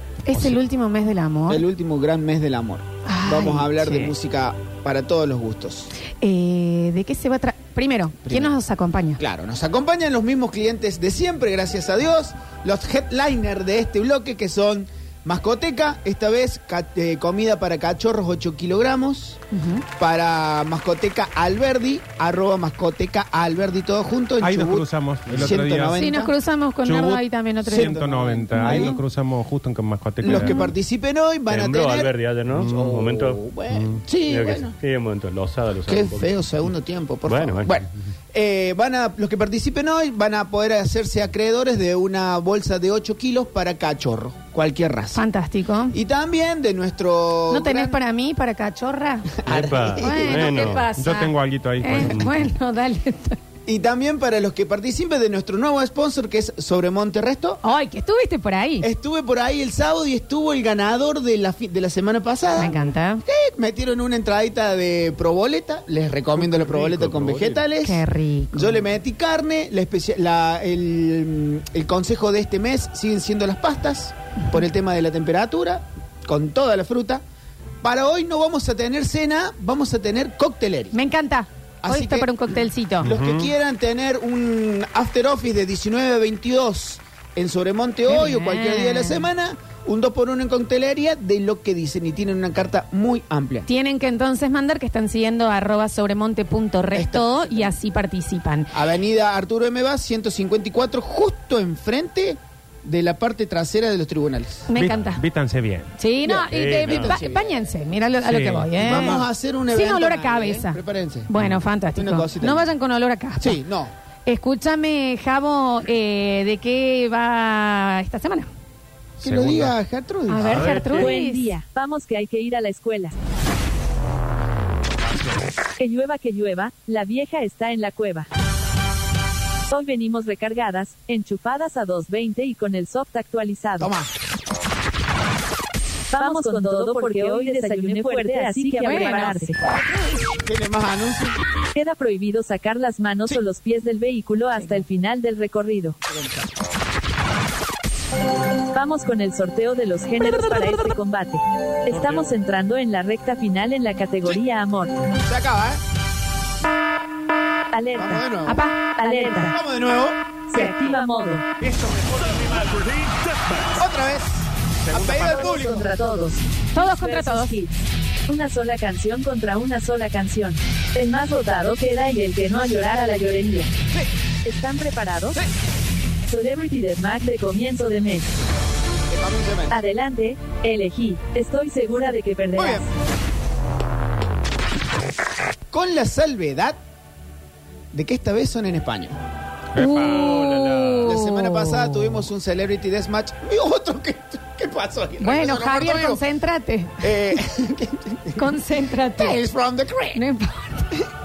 Es el último mes del amor. El último gran mes del amor. Vamos a hablar che. de música para todos los gustos. Eh, ¿De qué se va a tra- Primero, ¿quién Primero. nos acompaña? Claro, nos acompañan los mismos clientes de siempre, gracias a Dios. Los headliners de este bloque que son Mascoteca, esta vez ca- eh, comida para cachorros 8 kilogramos. Para Mascoteca Alberdi, arroba Mascoteca Alberdi, todo junto. En Ahí nos Chubut, cruzamos el otro día. 190. Sí, nos cruzamos con Chubut, Nardo ahí también otro día. 190. Ahí nos cruzamos justo en Camascoteca. Los que participen hoy van a Tembló tener... Mm. Oh, Alberti ayer, ¿no? un momento. Bueno, sí, Creo que bueno. Sí, un momento. Lozada, lozada. Qué un poco. feo segundo tiempo, por Bueno, favor. bueno. Bueno, eh, van a, los que participen hoy van a poder hacerse acreedores de una bolsa de 8 kilos para cachorro, cualquier raza. Fantástico. Y también de nuestro... ¿No tenés para mí, para cachorra? Epa, Bueno, ¿qué pasa? Yo tengo alguito ahí. pues. Eh, bueno, dale. Y también para los que participen de nuestro nuevo sponsor que es Sobremonte Resto. Ay, que estuviste por ahí. Estuve por ahí el sábado y estuvo el ganador de la, fi- de la semana pasada. Me encanta. Eh, metieron una entradita de proboleta. Les recomiendo la proboleta con vegetales. Qué rico. Yo le metí carne, la especia- la- el, el consejo de este mes siguen siendo las pastas, por el tema de la temperatura, con toda la fruta. Para hoy no vamos a tener cena, vamos a tener coctelería. Me encanta. Hoy Así está que- para un coctelcito. Los que quieran tener un after office de 19 a 22 en Sobremonte Qué hoy bien. o cualquier día de la semana, un 2x1 en coctelería de lo que dicen y tienen una carta muy amplia. Tienen que entonces mandar que están siguiendo arroba sobremonte.resto y así participan. Avenida Arturo M. Vaz, 154, justo enfrente de la parte trasera de los tribunales. Me encanta. Vítanse bien. Sí, no, Sí, y de- no. ba- bañense, mira lo- a lo Sí. que voy, ¿eh? Vamos a hacer un Sin evento. olor a Mari, cabeza. ¿eh? Prepárense. Bueno, fantástico. Una cosita. No vayan con olor a capa. Sí, no. Escúchame, Javo, eh, ¿de qué va esta semana? Que lo Segunda. diga Gertrudis. A ver, A ver, Gertrudis. Buen día. Vamos que hay que ir a la escuela. Que llueva, que llueva, la vieja está en la cueva. Hoy venimos recargadas, enchufadas a 220 y con el soft actualizado. Vamos con todo porque hoy desayuné fuerte, así que a Bueno. prepararse. Tiene más anuncios. Queda prohibido sacar las manos o los pies del vehículo hasta el final del recorrido. Vamos con el sorteo de los géneros para este combate. Estamos entrando en la recta final en la categoría amor. Se acaba, ¿eh? Alerta. Apá. Alerta. Vamos de nuevo. Se activa modo. Otra vez. A pedido del Todos público. contra todos. Todos contra Versus todos. hits. Una sola canción contra una sola canción. El más votado queda y el que no a llorar a la llorería. ¿Están preparados? Celebrity Deathmatch de comienzo de mes. Adelante, elegí. Estoy segura de que perderás. Con la salvedad de que esta vez son en español. Uh. La semana Oh. pasada tuvimos un Celebrity Deathmatch y otro que... ¿Qué pasó? aquí? Bueno, Regresaron Javier, muertos concéntrate. Eh, concéntrate. Tales from the Crypt. No importa. vivos.